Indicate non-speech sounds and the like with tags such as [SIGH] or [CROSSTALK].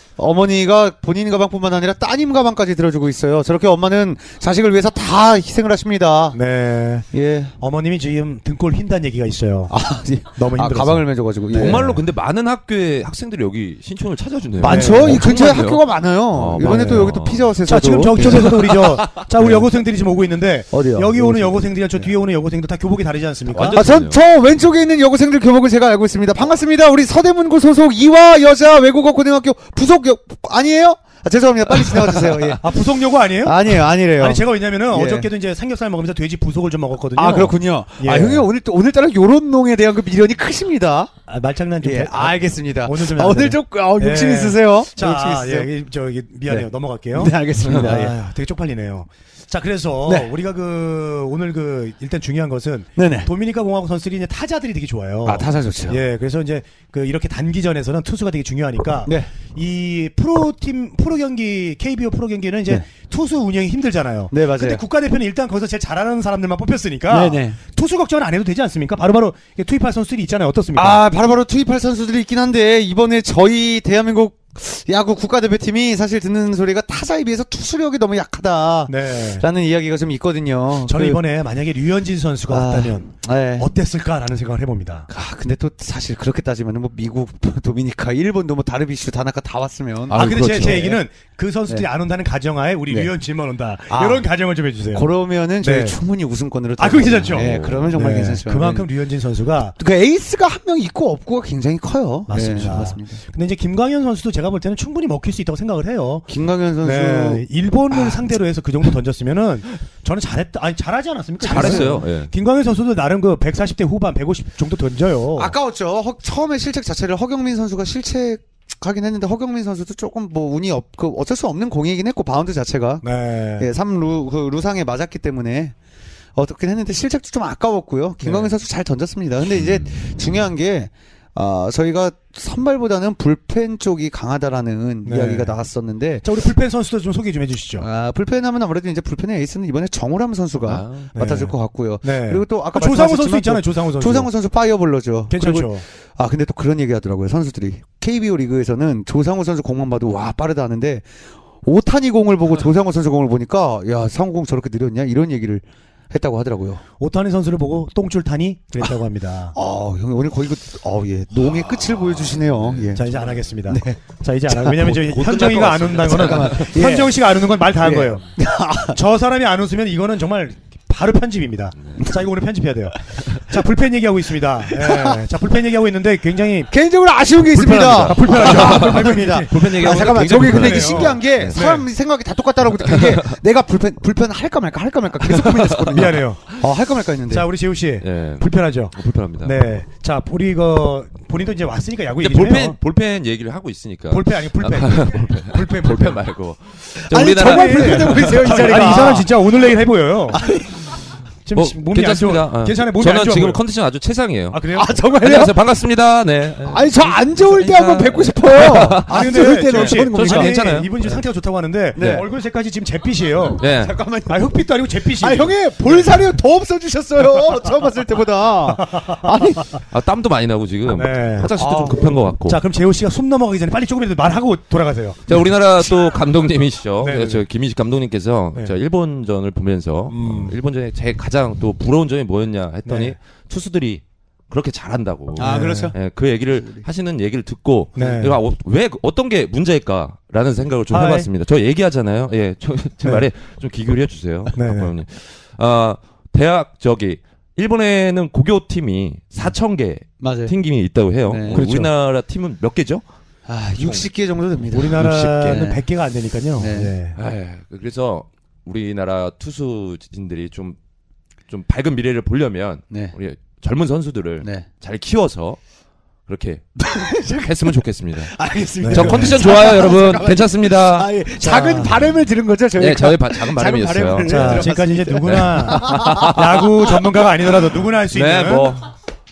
어머니. 가 본인 가방뿐만 아니라 따님 가방까지 들어주고 있어요. 저렇게 엄마는 자식을 위해서 다 희생을 하십니다. 네. 예. 어머님이 지금 등골 휜다는 얘기가 있어요. 아, 예. 너무 아, 힘들어서. 가방을 매줘가지고. 예. 정말로 근데 많은 학교의 학생들이 여기 신촌을 찾아주네요. 많죠. 네, 이 근처에 엄청 많네요. 학교가 많아요. 어, 이번에도 많아요. 여기 또 피자헛에서. 자, 지금 저쪽에서도 우리 저, 자, 우리 여고생들이 지금 오고 있는데, 어디요? 여기 오는 여고생. 네. 여고생들이랑 저 뒤에 오는 여고생들 다 교복이 다르지 않습니까? 완전- 아, 전, 저 왼쪽에 있는 여고생들 교복을 제가 알고 있습니다. 반갑습니다. 우리 서대문구 소속 이화 여자 외국어 고등학교 부속 여, 아니에요? 아, 죄송합니다. 빨리 지나가 주세요. 예. 아, 부속여고 아니에요? 아니에요, 아니래요. 아니, 제가 왜냐면은 예. 어저께도 이제 삼겹살 먹으면서 돼지 부속을 좀 먹었거든요. 아 그렇군요. 예. 아 형님 오늘 또 오늘따라 요런 농에 대한 그 미련이 크십니다. 아, 말장난 좀. 예, 돼- 아, 알겠습니다. 오늘 좀 아, 안 오늘 되네. 좀 아, 욕심 예. 있으세요? 욕심 자, 있으세요? 예, 저기, 미안해요. 네. 넘어갈게요. 네, 알겠습니다. 예. 아, 되게 쪽팔리네요. 자, 그래서 네. 우리가 그 오늘 그 일단 중요한 것은 네네. 도미니카 공화국 선수들이 이제 타자들이 되게 좋아요. 아 타사 좋죠. 예, 그래서 이제 그 이렇게 단기전에서는 투수가 되게 중요하니까 네. 이 프로팀 프로 경기 KBO 프로 경기는 이제 네. 투수 운영이 힘들잖아요. 네, 맞아요. 근데 국가대표는 일단 거기서 제일 잘하는 사람들만 뽑혔으니까 네네. 투수 걱정은 안 해도 되지 않습니까? 바로바로 이게 투입할 선수들이 있잖아요. 어떻습니까? 아 바로바로 투입할 선수들이 있긴 한데 이번에 저희 대한민국 야구 국가대표팀이 사실 듣는 소리가 타자에 비해서 투수력이 너무 약하다라는 네. 이야기가 좀 있거든요. 저는 그- 이번에 만약에 류현진 선수가 아. 왔다면 네. 어땠을까라는 생각을 해봅니다. 아, 근데 또 사실 그렇게 따지면 뭐 미국, [LAUGHS] 도미니카, 일본도 뭐 다르비슈, 다나카 다 왔으면 아, 아유, 근데 제, 그렇죠. 제 얘기는 그 선수들이 네. 안 온다는 가정하에 우리 네. 류현진만 온다. 아. 이런 가정을 좀 해주세요. 그러면은 저희 네. 충분히 우승권으로 아, 그거 괜찮죠? 예, 그러면 정말 네, 괜찮죠. 그만큼 류현진 선수가 그 에이스가 한 명 있고 없고가 굉장히 커요. 맞습니다. 예, 맞습니다. 근데 이제 김광현 선수도 제가 볼 때는 충분히 먹힐 수 있다고 생각을 해요. 김강현 선수 아, 네, 일본을 상대로 해서 그 정도 던졌으면은 저는 잘했다. 아니 잘하지 않았습니까? 잘했어요. 예. 김광현 선수도 나름 그 140대 후반 150 정도 던져요. 아까웠죠. 허- 처음에 실책 자체를 허경민 선수가 실책하긴 했는데 허경민 선수도 조금 뭐 운이 없, 그 어쩔 수 없는 공이긴 했고 바운드 자체가 네. 예, 3루 그 루상에 맞았기 때문에 어떻긴 했는데 실책도 좀 아까웠고요. 김광현 네. 음. 선수 잘 던졌습니다. 근데 이제 중요한 게 아, 저희가 선발보다는 불펜 쪽이 강하다라는 네. 그렇죠. 이야기가 나왔었는데 자 우리 불펜 선수도 좀 소개 좀 해주시죠. 아, 불펜 하면 아무래도 이제 불펜의 에이스는 이번에 정우람 선수가 아. 맡아줄 네. 것 같고요. 네. 그리고 또 아까 조상우 선수 말씀하셨지만 있잖아요. 조상우 또 선수. 조상우 선수 파이어볼러죠. 그리고 괜찮죠. 아 근데 또 그런 얘기 하더라고요 선수들이 KBO 리그에서는 조상우 선수 공만 봐도 와 빠르다 하는데 오타니 공을 아. 보고 조상우 선수 공을 보니까 야 상우 공 저렇게 느렸냐 이런 얘기를 했다고 하더라고요. 오타니 선수를 보고 똥줄 타니 그랬다고 합니다. 아 형님 오늘 거의 그어예 농의 끝을 보여주시네요. 예. 자 이제 안 하겠습니다. 자 이제 안 하고 왜냐면 저 곧 현정이가 안 온다는 거는 예. 현정 씨가 안 웃는 건 말 다 한 예. 거예요. 저 사람이 안 웃으면 이거는 정말 바로 편집입니다. 자 이거 오늘 편집해야 돼요. 자 불펜 얘기하고 있습니다. 예. 자 불펜 얘기하고 있는데 굉장히 개인적으로 아쉬운 게 있습니다. 불편하죠. 불편입니다. 불펜 아, 얘기하고 잠깐만 저기 근데 이게 불편해요. 신기한 게 네. 사람 생각이 다 똑같다라고 [LAUGHS] 느낀 게 내가 불편 불편 할까 말까 할까 말까 계속 고민했었거든요. 미안해요. 어 할까 말까 했는데. 자 우리 재우 씨 예. 불편하죠. 불편합니다. 네. 자 우리 이거 본인도 뭐 이제 왔으니까 야구 근데 얘기 좀 해요. 볼펜 볼펜 얘기를 하고 있으니까 볼펜 아니 불펜. 불펜 볼펜 말고 자, 아니 우리나라- 정말 불편해 보이세요 이 자리가. 아니 이 사람 진짜 오늘 내일 [LAUGHS] 해보여요. 지금 뭐, 몸이 괜찮습니다. 안 좋아. 예. 괜찮아요. 몸이 저는 안 좋아. 지금 보여요. 컨디션 아주 최상이에요. 아 그래요? 아 정말요? 안녕하세요. 반갑습니다. 네. 아니 저 안 좋을 때 인사- 한번 뵙고 싶어요. 아니, 안 좋을 때는 저- 어쩌는 저- 저- 겁니까? 아니, 괜찮아요. 이분 지금 상태가 좋다고 하는데 네. 얼굴 색깔이 지금 잿빛이에요. 네. 잠깐만요. 아 흑빛도 아니고 잿빛이. 아 형이 볼살이 더 없어지셨어요. 처음 봤을 [LAUGHS] 때보다. 아니 아, 땀도 많이 나고 지금 네. 화장실도 아. 좀 급한 것 같고. 자 자, 그럼 재호 씨가 숨 넘어가기 전에 빨리 조금이라도 말하고 돌아가세요. 우리나라 또 감독님이시죠. 네, 네, 네. 저 김희식 감독님께서 네. 저 일본전을 보면서 음. 어, 일본전에 제 가장 또 부러운 점이 뭐였냐 했더니 네. 투수들이 그렇게 잘한다고. 아, 그렇죠. 예, 그 얘기를 하시는 얘기를 듣고 네. 내가 어, 왜 어떤 게 문제일까라는 생각을 좀 아, 해봤습니다. 저 얘기하잖아요. 예, 저, 제 네. 말에 좀 귀결해 주세요, 네, 네. 박보영님. 아 대학 저기 일본에는 고교 팀이 4천 개 맞아요. 팀김이 있다고 해요. 네. 어, 그렇죠. 우리나라 팀은 몇 개죠? 아 60개 정도 됩니다. 우리나라는 60개. 100개가 안 되니까요. 네. 네. 에이, 그래서 우리나라 투수진들이 좀, 좀 밝은 미래를 보려면 네. 우리 젊은 선수들을 네. 잘 키워서 그렇게 [LAUGHS] 했으면 좋겠습니다. 네. 알겠습니다. 저 컨디션 좋아요, 여러분. 네. 괜찮습니다. 아, 예. 작은 바람을 들은 거죠 저희가. 네, 저의 바- 작은 바람이었어요. 바람을- 자 네, 지금까지 이제 [LAUGHS] 누구나 야구 전문가가 아니더라도 누구나 할 수 네, 있는 뭐